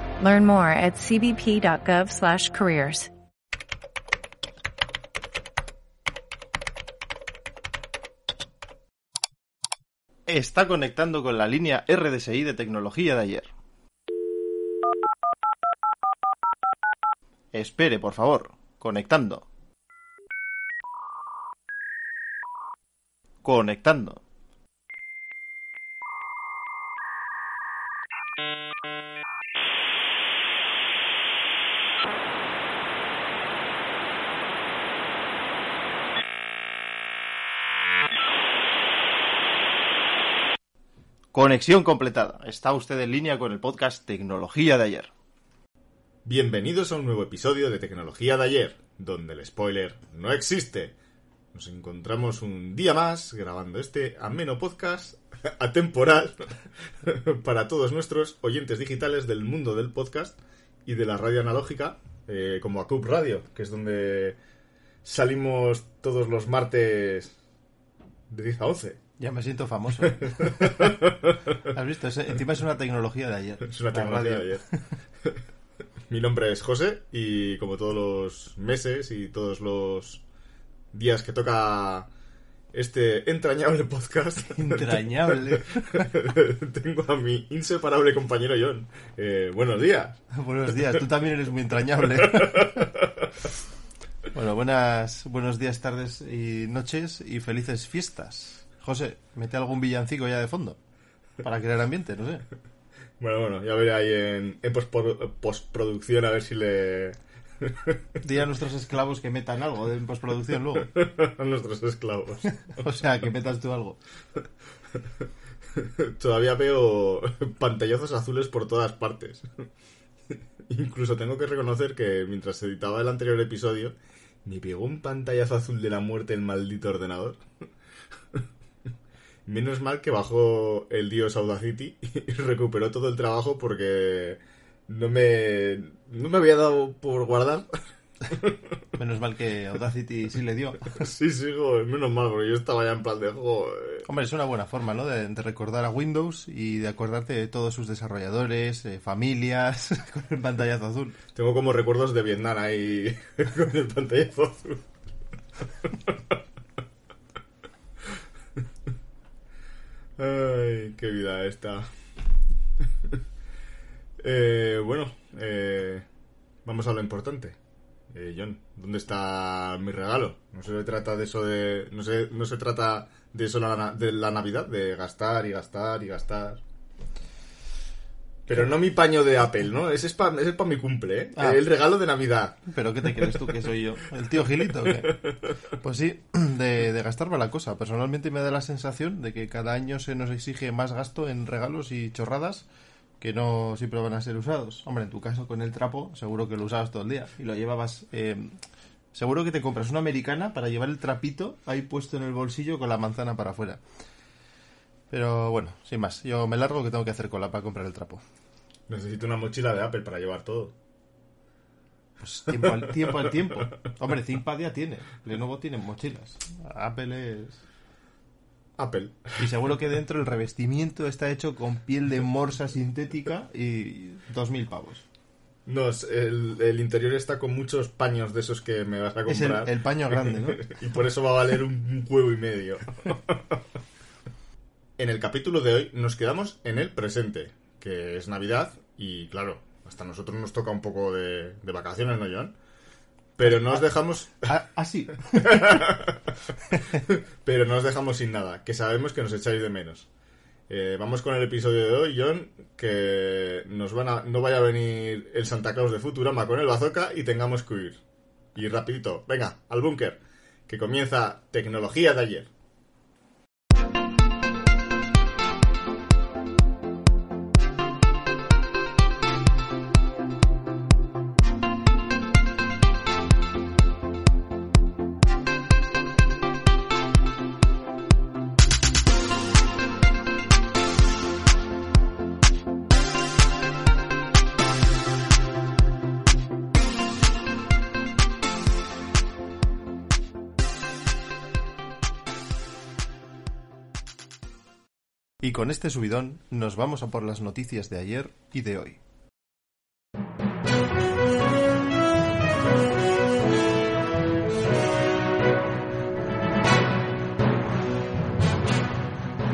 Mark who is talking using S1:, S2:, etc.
S1: Learn more at cbp.gov/careers.
S2: Está conectando con la línea RDSI de tecnología de ayer. Espere, por favor. Conectando. Conectando. Conexión completada. Está usted en línea con el podcast Tecnología de ayer.
S3: Bienvenidos a un nuevo episodio de Tecnología de ayer, donde el spoiler no existe. Nos encontramos un día más grabando este ameno podcast atemporal para todos nuestros oyentes digitales del mundo del podcast y de la radio analógica, eh, como Acup Radio, que es donde salimos todos los martes de 10 a 11.
S2: Ya me siento famoso. ¿Has visto? Es- encima es una tecnología de ayer.
S3: Es una tecnología de ayer. Mi nombre es José y como todos los meses y todos los días que toca este entrañable podcast,
S2: Entrañable.
S3: tengo a mi inseparable compañero John. Eh, buenos días.
S2: Buenos días, tú también eres muy entrañable. Bueno, buenas, buenos días, tardes y noches y felices fiestas. José, mete algún villancico ya de fondo para crear ambiente, no sé.
S3: Bueno, bueno, ya veré ahí en, en postpro- postproducción a ver si le...
S2: Di a nuestros esclavos que metan algo en postproducción luego.
S3: a nuestros esclavos.
S2: O sea, que metas tú algo.
S3: Todavía veo pantallazos azules por todas partes. Incluso tengo que reconocer que mientras editaba el anterior episodio, me pegó un pantallazo azul de la muerte el maldito ordenador. Menos mal que bajó el dios Audacity y recuperó todo el trabajo porque no me, no me había dado por guardar.
S2: Menos mal que Audacity sí le dio.
S3: Sí, sigo, menos mal, porque yo estaba ya en plan de joder.
S2: Hombre, es una buena forma, ¿no? De, de recordar a Windows y de acordarte de todos sus desarrolladores, eh, familias, con el pantallazo azul.
S3: Tengo como recuerdos de Vietnam ahí con el pantallazo azul. Ay, qué vida esta. Eh, bueno, eh, vamos a lo importante. Eh, John, ¿dónde está mi regalo? No se trata de eso de. No se, no se trata de eso la, de la Navidad, de gastar y gastar y gastar. Pero no mi paño de Apple, ¿no? Ese es para es pa mi cumple, ¿eh?
S2: Ah.
S3: El regalo de Navidad.
S2: ¿Pero qué te crees tú que soy yo? ¿El tío Gilito qué? Pues sí, de, de gastarme la cosa. Personalmente me da la sensación de que cada año se nos exige más gasto en regalos y chorradas que no siempre van a ser usados. Hombre, en tu caso con el trapo seguro que lo usabas todo el día y lo llevabas... eh, seguro que te compras una americana para llevar el trapito ahí puesto en el bolsillo con la manzana para afuera. Pero bueno, sin más, yo me largo que tengo que hacer cola para comprar el trapo.
S3: Necesito una mochila de Apple para llevar todo.
S2: Pues tiempo al tiempo. Al tiempo. Hombre, ThinkPad ya tiene. Lenovo tiene mochilas. Apple es...
S3: Apple.
S2: Y seguro que dentro el revestimiento está hecho con piel de morsa sintética y 2.000 pavos.
S3: No, el, el interior está con muchos paños de esos que me vas a
S2: Es el,
S3: comprar.
S2: el paño grande, ¿no?
S3: y por eso va a valer un, un huevo y medio. en el capítulo de hoy nos quedamos en el presente, que es Navidad y claro, hasta nosotros nos toca un poco de, de vacaciones, ¿no, Joan? Pero no os dejamos,
S2: Ah, ah, sí.
S3: pero no os dejamos sin nada, que sabemos que nos echáis de menos. Eh, vamos con el episodio de hoy, John, que nos van a, no vaya a venir el Santa Claus de Futurama con el bazooka y tengamos que huir. Y rapidito, venga, al búnker, que comienza tecnología de ayer.
S2: Y con este subidón nos vamos a por las noticias de ayer y de hoy.